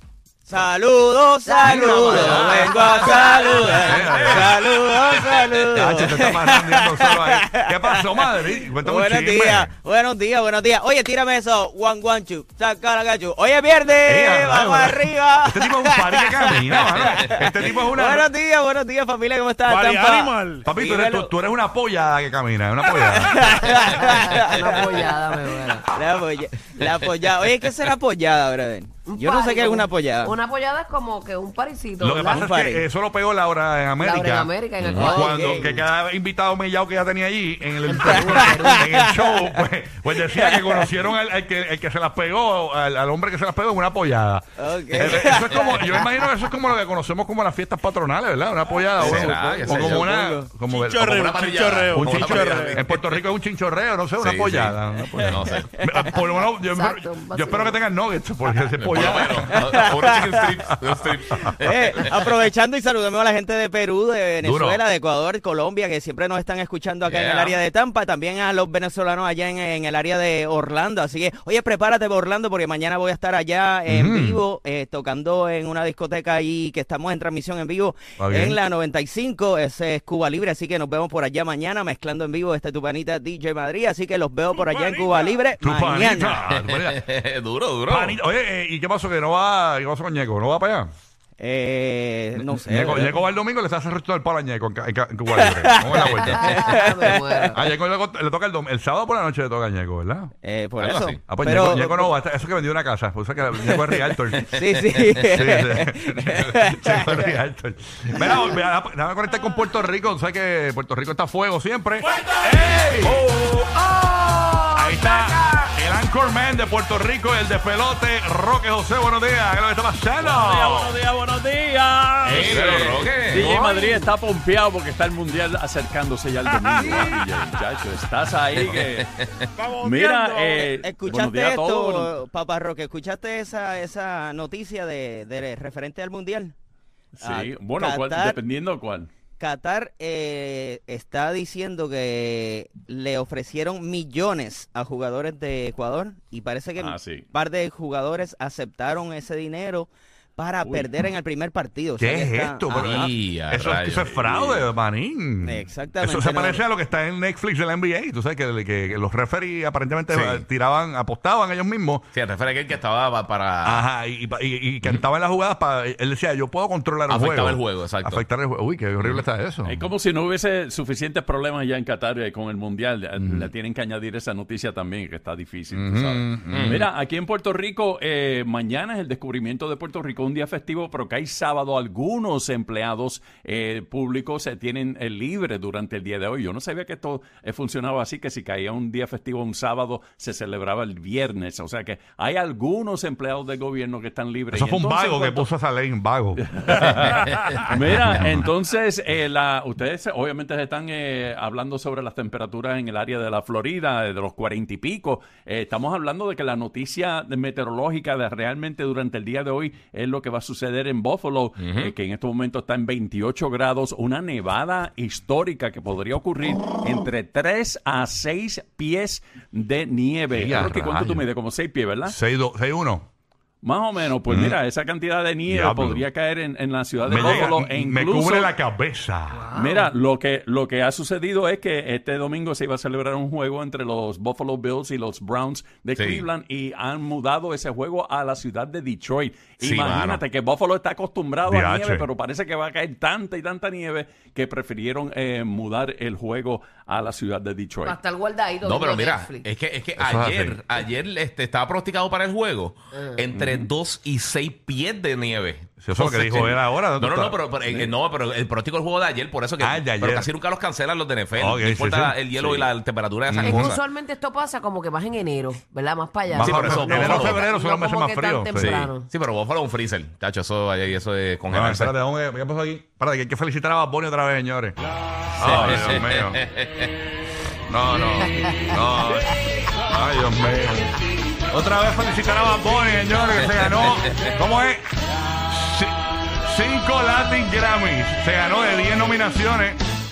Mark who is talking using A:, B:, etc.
A: Saludos, saludos, vengo a
B: Ah,
A: saludar. Saludos,
B: Tacho, te
A: saludos.
B: estás marandeando solo ahí. ¿Qué pasó, Madrid? Cuéntame un
A: Buenos
B: chisme.
A: días, buenos días, buenos días. Oye, tírame eso, Juan Guanchu, saca la gachu. Oye,
B: Eh,
A: pierde,
B: a
A: vamos
B: rayos,
A: arriba.
B: Este tipo es un pari que camina, mano. Este tipo es una...
A: Buenos días, buenos días, familia, ¿cómo estás?
C: Vale,
A: Tampa?
C: animal.
B: Papi, tú eres, tú,
A: Dímelo.
B: tú eres una pollada que camina, una pollada.
D: Una pollada, me duele.
A: La polla- la pollada. Oye, ¿qué será pollada, brother?
D: Un
A: Yo no sé
D: party,
A: qué es
D: como-
A: una pollada.
D: Una pollada es como que un parisito.
B: Lo que
D: ¿verdad?
B: pasa es
A: pari.
B: que eso lo pegó Laura en América.
D: Laura en América, en el
B: Cuando
A: Ok.
B: que cada invitado mellado que ella tenía allí en el, en el show, pues, pues decía que conocieron al, al que, el que se las pegó, al, al hombre que se las pegó en una pollada.
A: Ok.
C: Eh,
B: Eso es como, yo imagino que eso es como lo que conocemos como las fiestas patronales, ¿verdad? Una pollada o,
E: ¿Será?
B: o-
E: Qué
B: o
E: sé
B: como
E: yo,
B: una
E: supongo.
B: como,
C: Chorreo,
E: Como una parrillada.
C: chinchorreo.
B: como un
E: Como una
B: chinchorreo.
E: parrillada.
B: En Puerto Rico es un chinchorreo, no sé, una
E: Sí, sí.
B: pollada. una pollada.
E: No sé.
B: Por lo menos, yo,
D: Exacto, un
B: yo espero que tengan nuggets, porque si es
E: Me
C: tiempo
E: Por lo
C: ya.
E: menos. A- a Unos chicken strips. Unos strips.
A: Pues Eh, aprovechando y saludemos a la gente de Perú, de Venezuela,
B: Duro.
A: de Ecuador, Colombia, que siempre nos están escuchando acá en el
E: Yeah.
A: área de Tampa, también a los venezolanos allá en, en el área de Orlando. Así que, oye, prepárate para Orlando porque mañana voy a estar allá en vivo, eh, tocando en una discoteca ahí que estamos en transmisión en vivo
B: Va bien.
A: en la 95, ese es Cuba Libre, así que nos vemos por allá mañana mezclando en vivo este tu panita DJ Madrid, así que los veo por allá en Cuba Libre
B: Tu
A: mañana.
B: panita. tu panita.
E: duro, duro.
B: Panita. Oye, eh, ¿y qué pasó? ¿Que no va, ¿Qué pasó con Ñeco? ¿No va para allá?
A: Eh, no sé.
B: Ñeco,
A: ¿verdad?
B: Ñeco va el domingo y le está haciendo el palo a Ñeco en, ca- en ca- en Cuba Libre. Vamos a la vuelta.
D: Ah, me muero.
B: A Ñeco le, le toca el, dom- el sábado por la noche, le toca a Ñeco, ¿verdad?
A: Eh, por
E: Algo
A: eso.
E: así.
B: Ah, pues
A: Pero-
B: Ñeco, Ñeco no va. Eso que vendió una casa. O sea que Ñeco es realtor.
A: Sí, sí.
B: Chico Rialto. Mira, mira, déjame conectar con Puerto Rico. Sabes que Puerto Rico está a fuego siempre. ¡Ey! Ahí está el anchorman de Puerto Rico, el de pelote, Roque José. Buenos días. ¿Qué es lo que está pasando?
F: Buenos días, buenos días.
E: Ey, pero Roque.
F: DJ Madrid está pompeado porque está el mundial acercándose ya al domingo. DJ, muchacho, estás ahí que. Mira, eh, buenos
A: ¿Escuchaste
F: días a
A: esto,
F: todos.
A: papá Roque? ¿Escuchaste esa, esa noticia de, de referente al Mundial?
F: Sí,
A: Ah,
F: bueno, cuál-
A: Qatar-
F: dependiendo cuál.
A: Qatar eh, está diciendo que le ofrecieron millones a jugadores de Ecuador y parece que
F: Ah, sí.
A: un par de jugadores aceptaron ese dinero para
F: Uy.
A: perder en el primer partido. O sea,
B: ¿Qué
A: que
B: es
A: está-
B: esto?
A: Ajá.
B: Pero,
E: Ay,
B: ah,
E: a
B: eso, es-
E: rayos.
B: eso es fraude, manín.
A: Exactamente,
B: Eso se
A: no.
B: parece a lo que está en Netflix del NBA. Tú sabes que, que los referees aparentemente ah,
E: Sí.
B: tiraban, apostaban ellos mismos
E: Sí, el referee aquel que estaba pa- para.
B: Ajá, y, y- y- y cantaba en las jugadas para. Él decía, yo puedo controlar el
E: Afectaba
B: juego.
E: el juego, exacto.
B: Afectar el juego. Uy, qué horrible está eso.
F: Es Eh, como si no hubiese suficientes problemas ya en Qatar eh, con el Mundial. Eh, Le tienen que añadir esa noticia también, que está difícil, tú sabes. Mira, aquí en Puerto Rico, eh, mañana es el descubrimiento de Puerto Rico, un día festivo, pero que hay sábado algunos empleados eh, públicos se tienen eh, libre durante el día de hoy. Yo no sabía que esto eh, funcionaba así, que si caía un día festivo un sábado, se celebraba el viernes. O sea que hay algunos empleados del gobierno que están libres.
B: Eso
F: Y
B: fue un
F: entonces,
B: vago que
F: Puerto-
B: puso esa ley, un vago.
F: Mira, entonces, eh, la, ustedes eh, obviamente están eh, hablando sobre las temperaturas en el área de la Florida, eh, de los cuarenta y pico. Eh, estamos hablando de que la noticia de- meteorológica de realmente durante el día de hoy es lo que va a suceder en Buffalo, eh, que en este momento está en 28 grados, una nevada histórica que podría ocurrir entre 3 a 6 pies de nieve.
B: ¡Ya
F: Rocky, ¿Cuánto tú
B: rayos!
F: mides? Como 6 pies, ¿verdad?
B: 6-1.
F: Más o menos, pues mira, esa cantidad de nieve
B: Diablo.
F: podría caer en, en la ciudad de
B: Me, llega-
F: Buffalo e
B: me
F: incluso-
B: cubre la cabeza.
D: Ah.
F: Mira, lo que, lo que ha sucedido es que este domingo se iba a celebrar un juego entre los Buffalo Bills y los Browns de
E: Sí.
F: Cleveland y han mudado ese juego a la ciudad de Detroit.
E: Sí,
F: Imagínate
E: mano.
F: que Buffalo está acostumbrado a
B: Diache.
F: nieve, pero parece que va a caer tanta y tanta nieve que prefirieron eh, mudar el juego a la ciudad de Detroit.
D: Va a estar guardadito.
E: Pues. No, pero
D: viendo
E: mira,
D: Netflix.
E: es que, es que
B: Eso es
E: ayer, ayer este, estaba pronosticado para el juego
D: Eh.
E: entre 2 y 6 pies de nieve.
B: Sí, eso es lo que
E: Entonces,
B: dijo él ahora, ¿no?
E: No, no,
B: Tú
E: no,
B: estás-
E: pero, pero, eh, no, pero el pronóstico del juego de ayer, por eso que.
B: Ah, el de
E: Pero
B: ayer.
E: casi nunca los cancelan los de NFL.
B: Ok,
E: no
B: sí,
E: importa
B: sí.
E: la- el hielo y la temperatura de esas
D: Es que
E: cosas.
D: usualmente esto pasa como que más en enero, ¿verdad? Más para allá.
B: Más
E: Sí,
B: para-
E: por eso,
B: enero,
E: Buffalo.
B: febrero son los
D: No
B: meses
D: como
B: más
D: que tan
B: fríos.
E: Sí.
B: Sí.
D: temprano.
E: Sí, pero Buffalo es un freezer, chacho, eso, ahí- eso es
B: No,
E: congelarse.
B: espérate, déjame ver, ¿qué pasó aquí? Espérate, que hay que felicitar a Bad Bunny otra vez, señores. Ay, Dios mío. No, no. No. Ay, Dios mío. Otra vez felicitar a Bad Bunny, señores, que se ganó. ¿Cómo es? Ci- cinco Latin Grammys. Se ganó de 10 nominaciones.